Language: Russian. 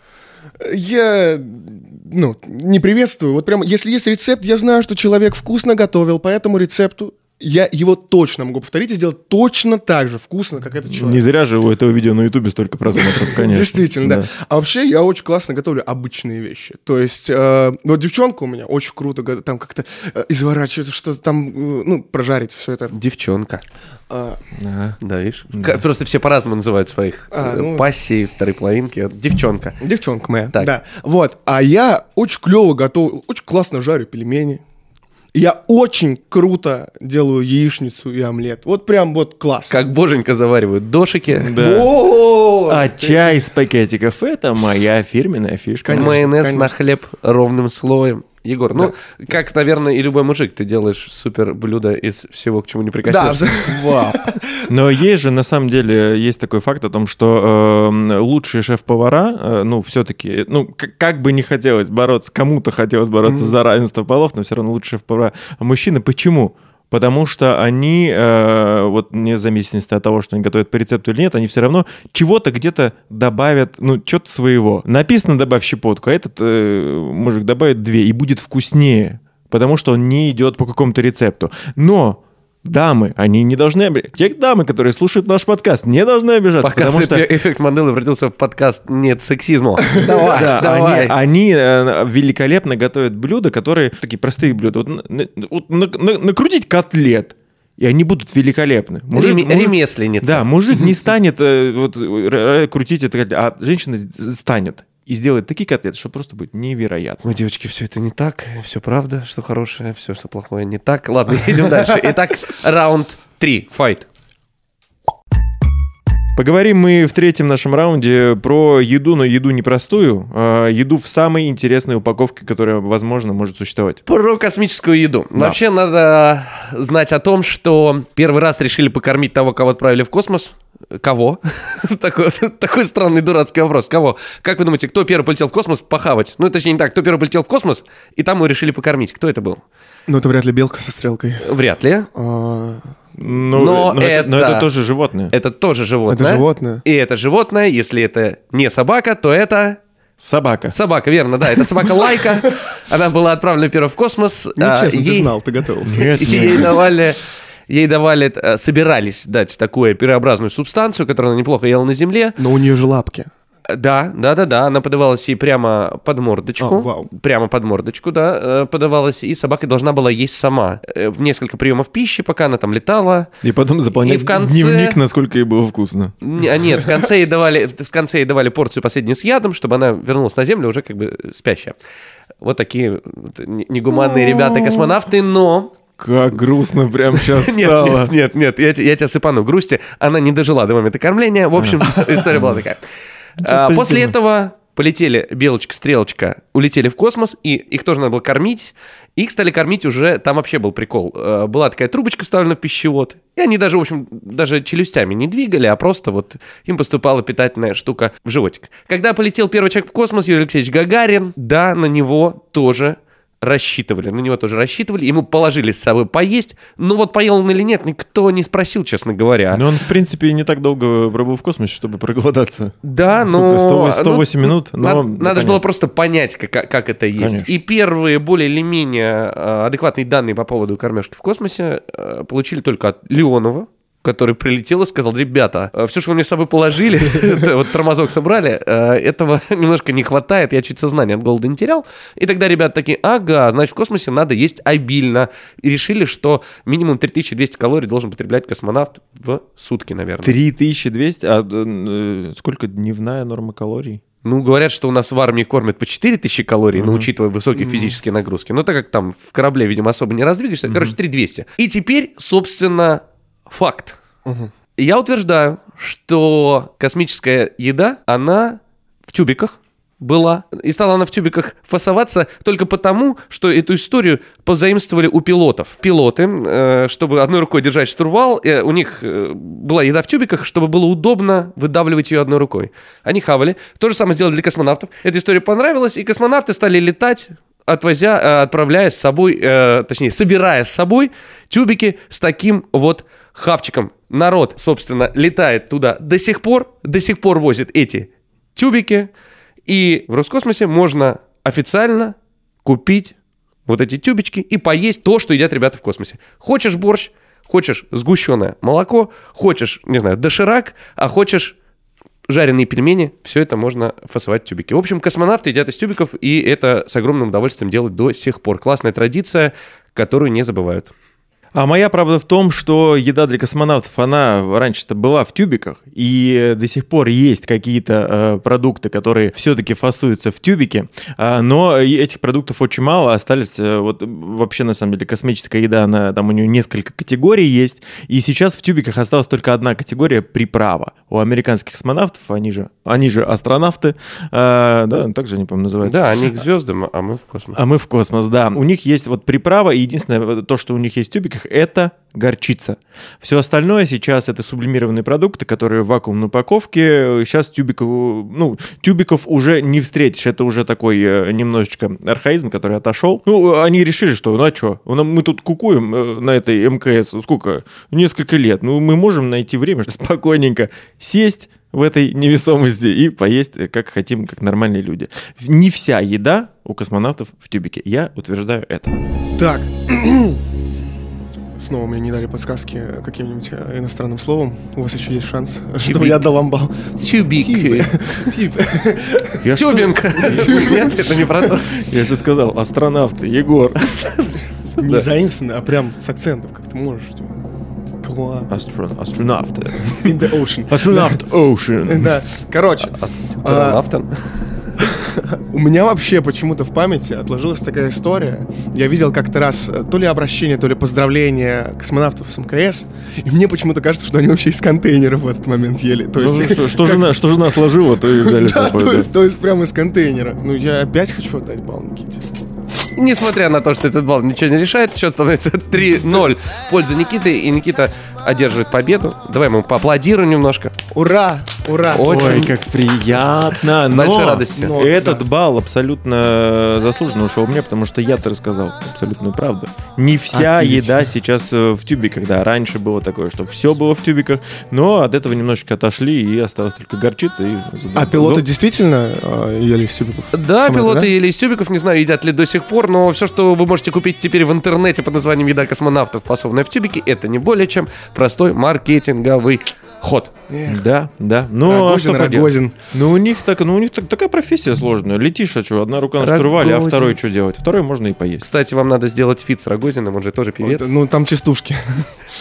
я ну, не приветствую. Вот прям, если есть рецепт, я знаю, что человек вкусно готовил по этому рецепту, я его точно могу повторить и сделать точно так же вкусно, как этот человек. Не зря же у этого видео на Ютубе столько просмотров, конечно. Действительно, да. А вообще я очень классно готовлю обычные вещи. То есть, э, вот девчонка у меня очень круто там как-то э, изворачивается, что-то там, э, ну, прожарить все это. Девчонка. А, Ага. Да, видишь? Просто все по-разному называют своих А, ну. пассий, второй половинки. Девчонка. девчонка моя, Так. да. Вот, а я очень клево готовлю, очень классно жарю пельмени. Я очень круто делаю яичницу и омлет. Вот прям вот классно. Как боженька заваривают дошики. Да. Вот. А чай из пакетиков – это моя фирменная фишка. Конечно, Майонез на конечно. хлеб ровным слоем. Егор, ну, как, наверное, и любой мужик, ты делаешь супер блюдо из всего, к чему не Да, прикоснешься. Вау. Но есть же, на самом деле, есть такой факт о том, что э, лучшие шеф-повара, э, ну, все-таки, ну, как бы не хотелось бороться, кому-то хотелось бороться за равенство полов, но все равно лучшие шеф-повара мужчины. Почему? Потому что они, э, вот вне зависимости от того, что они готовят по рецепту или нет, они все равно чего-то где-то добавят, ну, что-то своего. Написано «добавь щепотку», а этот э, мужик добавит две, и будет вкуснее, потому что он не идет по какому-то рецепту. Но дамы, они не должны... обе- Те дамы, которые слушают наш подкаст, не должны обижаться, Пока потому что... эффект Манделы превратился в подкаст «Нет сексизма». Давай, Да, давай. Они, они, э, великолепно готовят блюда, которые такие простые блюда. Вот, вот на- на- накрутить котлет, и они будут великолепны. Мужик- Реме- мужик- Ремесленница. Да, мужик не станет э, вот, крутить это, котлет, а женщина станет и сделает такие котлеты, что просто будет невероятно. Ой, девочки, все это не так, все правда, что хорошее, все, что плохое не так. Ладно, идем дальше. Итак, раунд 3, файт. Поговорим мы в третьем нашем раунде про еду, но еду непростую, а еду в самой интересной упаковке, которая, возможно, может существовать. Про космическую еду. Вообще надо знать о том, что первый раз решили покормить того, кого отправили в космос. Кого? такой, такой странный дурацкий вопрос. Кого? Как вы думаете, кто первый полетел в космос похавать? Ну, точнее, не так. Кто первый полетел в космос, и там его решили покормить. Кто это был? Ну, это вряд ли белка со стрелкой. Вряд ли. А, Ну, Но но это, но это- это тоже животное. Это тоже животное. Это животное. И это животное, если это не собака, то это Собака. собака, верно, да. Это собака Лайка. Она была отправлена первой в космос. А, Нечестно, ты ей- знал, ты готовился. Нет, нет. Ей давали... Ей давали, э, собирались дать такую пирообразную субстанцию, которую она неплохо ела на земле. Но у нее же лапки. Э, Да, да, да, да. Она подавалась ей прямо под мордочку. А, вау. Прямо под мордочку, да, э, подавалась. И собака должна была есть сама. В несколько приемов пищи, пока она там летала. И потом заполнять И в конце- дневник, насколько ей было вкусно. А Нет, в конце ей давали, в конце ей давали порцию последнюю с ядом, чтобы она вернулась на землю уже как бы спящая. Вот такие негуманные ребята-космонавты, но... Как грустно прям сейчас Нет, стало. нет, нет, нет, я, те- я тебя сыпану грусти. Она не дожила до момента кормления. В общем, история была такая. А. После этого полетели Белочка-Стрелочка, улетели в космос, и их тоже надо было кормить. Их стали кормить уже, там вообще был прикол. Э, Была такая трубочка вставлена в пищевод, и они даже, в общем, даже челюстями не двигали, а просто вот им поступала питательная штука в животик. Когда полетел первый человек в космос, Юрий Алексеевич Гагарин, да, на него тоже рассчитывали, на него тоже рассчитывали, ему положили с собой поесть, но вот поел он или нет, никто не спросил, честно говоря. Но он, в принципе, не так долго пробыл в космосе, чтобы проголодаться. Да, Сколько? но... 108 108 минут, но- Надо, надо же было просто понять, как, как это есть. Конечно. И первые более или менее э, адекватные данные по поводу кормежки в космосе э, получили только от Леонова, который прилетел и сказал, ребята, все, что вы мне с собой положили, вот тормозок собрали, э, этого немножко не хватает, я чуть сознание от голода не терял. И тогда ребята такие, ага, значит, в космосе надо есть обильно. И решили, что минимум 3200 калорий должен потреблять космонавт в сутки, наверное. 3200, а э, сколько дневная норма калорий? Ну, говорят, что у нас в армии кормят по 4000 калорий, но учитывая высокие физические нагрузки. Но так как там в корабле, видимо, особо не раздвигаешься, короче, 3200. И теперь, собственно, факт. Я утверждаю, что космическая еда, она в тюбиках была. И стала она в тюбиках фасоваться только потому, что эту историю позаимствовали у пилотов. Пилоты, э, чтобы одной рукой держать штурвал, э, у них э, была еда в тюбиках, чтобы было удобно выдавливать ее одной рукой. Они хавали. То же самое сделали для космонавтов. Эта история понравилась, и космонавты стали летать отвозя, э, отправляя с собой, э, точнее, собирая с собой тюбики с таким вот хавчиком. Народ, собственно, летает туда до сих пор, до сих пор возит эти тюбики, и в Роскосмосе можно официально купить вот эти тюбички и поесть то, что едят ребята в космосе. Хочешь борщ, хочешь сгущенное молоко, хочешь, не знаю, доширак, а хочешь жареные пельмени, все это можно фасовать в тюбики. В общем, космонавты едят из тюбиков, и это с огромным удовольствием делают до сих пор. Классная традиция, которую не забывают. А моя правда в том, что еда для космонавтов, она раньше-то была в тюбиках, и до сих пор есть какие-то э, продукты, которые все-таки фасуются в тюбике, э, но этих продуктов очень мало, остались э, вот вообще на самом деле космическая еда, она, там у нее несколько категорий есть, и сейчас в тюбиках осталась только одна категория приправа. У американских космонавтов, они же, они же астронавты, э, да, так же они, по-моему, называются. Да, они к звездам, а мы в космос. А мы в космос, да. У них есть вот приправа, и единственное, то, что у них есть в тюбиках, это горчица. Все остальное сейчас это сублимированные продукты, которые в вакуумной упаковке. Сейчас тюбиков, ну, тюбиков уже не встретишь. Это уже такой э, немножечко архаизм, который отошел. Ну, они решили, что, ну а что, мы тут кукуем э, на этой МКС сколько? Несколько лет. Ну, мы можем найти время спокойненько сесть в этой невесомости и поесть, э, как хотим, как нормальные люди. Не вся еда у космонавтов в тюбике. Я утверждаю это. Так, снова мне не дали подсказки каким-нибудь э, иностранным словом. У вас еще есть шанс, чтобы я дал вам балл. Тюбик. Что- Тюбинг. Нет, это не про то. Я же сказал, астронавты, Егор. Не заимствованный, а прям с акцентом, как ты можешь. типа. Класс. Астрон- Астронавты. In the ocean. Астронавт Ocean. Да, короче, Астронавтом. у меня вообще почему-то в памяти отложилась такая история. Я видел как-то раз э, то ли обращение, то ли поздравление космонавтов с МКС, и мне почему-то кажется, что они вообще из контейнеров в этот момент ели. То Ну, есть, что, что как- жена, что жена сложила, то и взяли с Да, собой. то есть, то есть прямо из контейнера. Ну, я опять хочу отдать балл Никите. Несмотря на то, что этот балл ничего не решает, счет становится 3-0 в пользу Никиты, и Никита одерживает победу. Давай ему поаплодируем немножко. Ура! Ура! Очень. Ой, как приятно. Но радости. Но, этот да. балл абсолютно заслуженно ушел мне, потому что я-то рассказал абсолютную правду. Не вся Отлично. еда сейчас э, в тюбиках, да. Раньше было такое, что все было в тюбиках, но от этого немножечко отошли, и осталось только горчица. И А пилоты действительно э, ели из тюбиков? Да, Самолеты, пилоты да? ели из тюбиков, не знаю, едят ли до сих пор, но все, что вы можете купить теперь в интернете под названием «Еда космонавтов», фасованная в тюбике, это не более чем простой маркетинговый ход. Да, да. Ну, а Рогозин, что поделать? Рогозин. Ну, у них так, ну, у них так- такая профессия сложная. Летишь, а что, одна рука на штурвале, а Рогозин. второй что делать? Второй можно и поесть. Кстати, вам надо сделать фит с Рогозиным, он же тоже певец. Вот, ну, там частушки.